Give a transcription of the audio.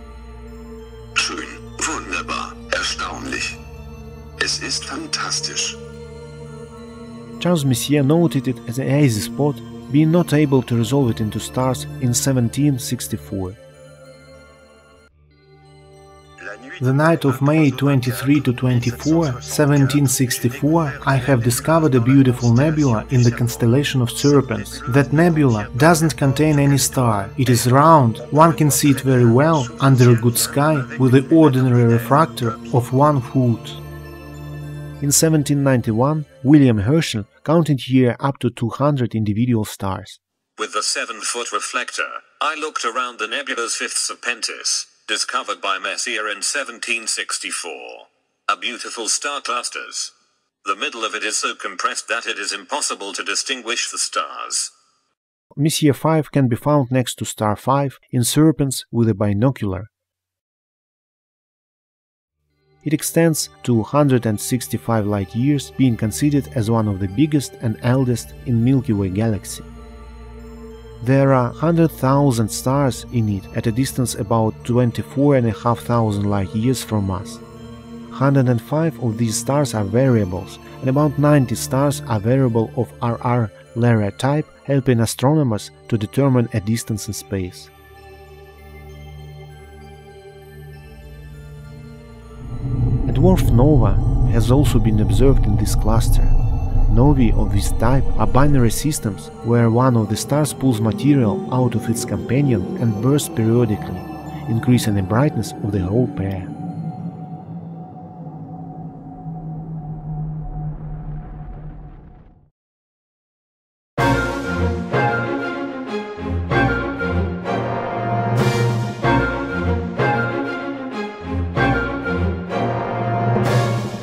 Schön, wunderbar, erstaunlich. Es ist fantastisch. Charles Messier noted it as a hazy spot, being not able to resolve it into stars in 1764. The night of May 23 to 24, 1764, I have discovered a beautiful nebula in the constellation of Serpens. That nebula doesn't contain any star. It is round, one can see it very well under a good sky with the ordinary refractor of one foot. In 1791, William Herschel counted here up to 200 individual stars. With the 7-foot reflector, I looked around the nebula's fifth Serpentis, discovered by Messier in 1764. A beautiful star clusters. The middle of it is so compressed that it is impossible to distinguish the stars. Messier 5 can be found next to star 5 in Serpens with a binocular. It extends to 165 light years, being considered as one of the biggest and eldest in Milky Way galaxy. There are 100,000 stars in it at a distance about 24,500 light years from us. 105 of these stars are variables, and about 90 stars are variable of RR Lyrae type, helping astronomers to determine a distance in space. Dwarf nova has also been observed in this cluster, Novae of this type are binary systems where one of the stars pulls material out of its companion and bursts periodically, increasing the brightness of the whole pair.